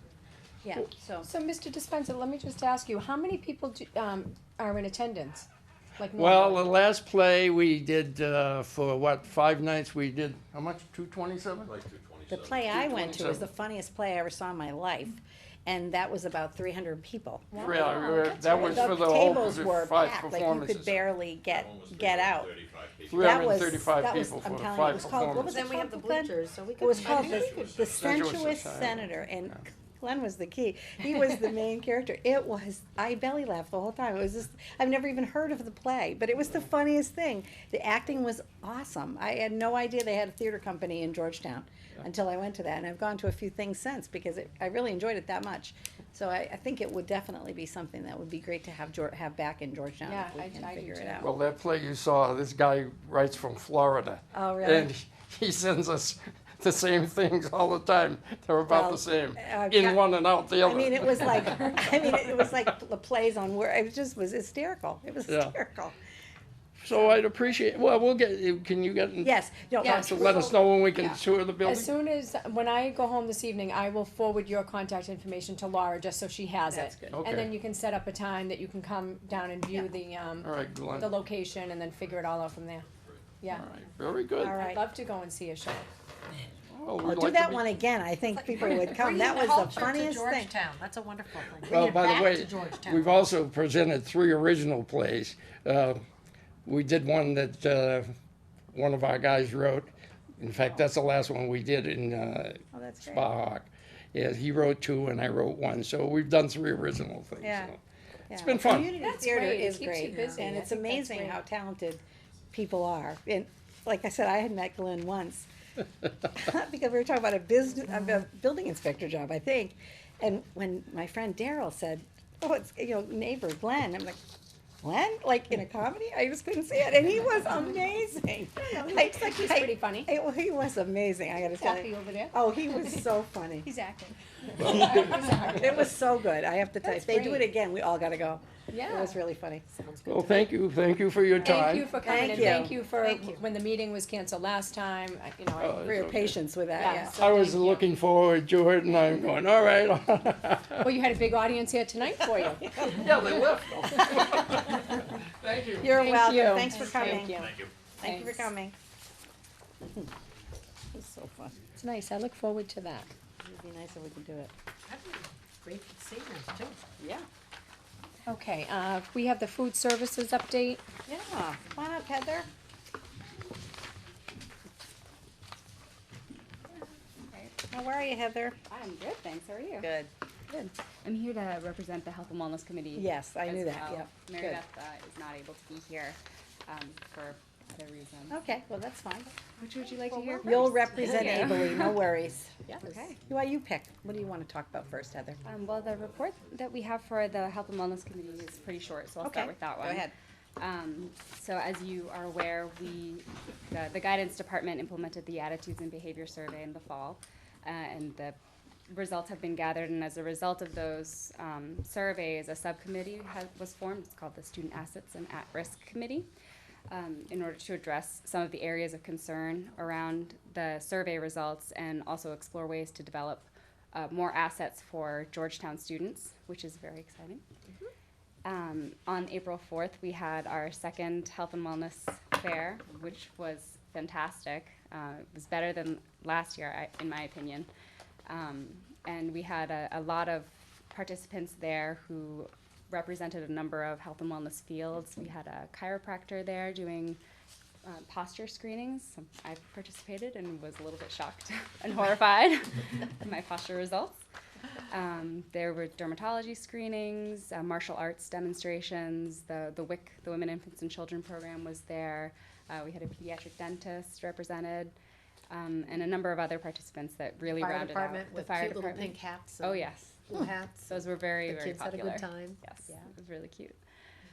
Yeah, so, So, Mr. Dispenza, let me just ask you, how many people do, um, are in attendance? Like Well, the normally? last play we did uh, for what five nights we did how much two twenty seven. Like two the twenty-seven. play I went to was the funniest play I ever saw in my life, and that was about three hundred people. Wow, that's that right. was for the whole tables were five packed, like you performances. could barely get, get out. Three That hundred and was- thirty five that was- people I'm for telling you, it five was called- what performances. was Then we have the Well, then- bleachers, so we It could. was called the, Sensuous the Sensuous sensuous Society. senator, and Glenn was the key. He was the main character. It was, I belly laughed the whole time. It was just, I've never even heard of the play, but it was the funniest thing. The acting was awesome. I had no idea they had a theater company in Georgetown until I went to that, and I've gone to a few things since because it, I really enjoyed it that much. So I, I think it would definitely be something that would be great to have Geor- have back in Georgetown Yeah, if we I- can I do figure it too. out. Well, that play you saw, this guy writes from Florida. Oh, really? And he sends us the same things all the time. They're about Well, the same I've in got- one and out the other. I mean, it was like, I mean, it was like the plays on where, it just was hysterical. It was Yeah. hysterical. so I'd appreciate. Well, we'll get. Can you get? in Yes, no, oh, Yeah. touch to let us know when we can tour the building. As soon as, when I go home this evening, I will forward your contact information to Laura, just so she has it. That's good. Okay. And then you can set up a time that you can come down and view the, um, all right, Glenn. the location and then figure it all out from there. Yeah, All right, very good. All right. I'd love to go and see a show. Well, we'd I'll do like to that be- one again, I think people would come, that was the funniest thing. That's a wonderful thing. Well, by the way, we've also presented three original plays. Uh, We did one that uh, one of our guys wrote. In fact, that's the last one we did in uh, Oh, that's great. Spa Hawk. Yeah, he wrote two and I wrote one, so we've done three original things. Yeah. so. It's been fun. Community That's theater great. It is keeps you great, busy. and I it's think that's amazing great. how talented people are, and like I said, I had met Glenn once. Because we were talking about a business, a building inspector job, I think, and when my friend Daryl said, oh, it's, you know, neighbor Glenn, I'm like, Glenn, like in a comedy, I just couldn't see it, and he was amazing. Looks like he's pretty funny. He was amazing, I gotta tell you. over there. Oh, he was so funny. He's acting. It was so good. I have to tell you, if That's they do it great. again, we all gotta go. It Yeah. was really funny. Well, thank you, thank you for your Thank you time. for coming Thank and you. thank you for, Thank you. when the meeting was canceled last time, I- you know, I Oh, For your okay. patience with that, Yeah. yes. I was Thank you. looking forward to it and I'm going, all right. Well, you had a big audience here tonight for you. Yeah, they left. Thank you. You're Thank welcome. you. Thanks for Thank coming. you. Thank you. Thank you for Thanks. coming. It's so fun. It's nice. I look forward to that. It'd be nice if we could do it. Great seniors too. Yeah. Okay, uh, we have the food services update. Yeah. Come on up, Heather. How are you, Heather? I'm good, thanks. How are you? Good. Good. I'm here to represent the Health and Wellness Committee. Yes, I as knew that, well. yep. Mary Good. Beth uh, is not able to be here um, for other reasons. Okay, well, that's fine. Which would you like to hear? You'll first? represent Yeah. ably, no worries. Okay. Why you pick? What do you want to talk about first, Heather? Um, well, the report that we have for the Health and Wellness Committee is pretty short, so I'll Okay, start with that go one. ahead. Um, so as you are aware, we, the, the guidance department implemented the attitudes and behavior survey in the fall, uh, and the results have been gathered, and as a result of those, um, surveys, a subcommittee has, was formed, it's called the Student Assets and At-Risk Committee, um, in order to address some of the areas of concern around the survey results and also explore ways to develop, uh, more assets for Georgetown students, which is very exciting. Um, on April 4th, we had our second health and wellness fair, which was fantastic. Uh, it was better than last year, I, in my opinion. Um, and we had a, a lot of participants there who represented a number of health and wellness fields. We had a chiropractor there doing uh, posture screenings. I participated and was a little bit shocked and horrified at my posture results. Um, there were dermatology screenings, uh, martial arts demonstrations. The the WIC, the Women, Infants, and Children program was there. Uh, we had a pediatric dentist represented, um, and a number of other participants that really Fire rounded department out with the fire cute little department. pink hats. oh and yes, Blue hats. those were very The very kids had a popular. good time. Yes, Yeah. it was really cute.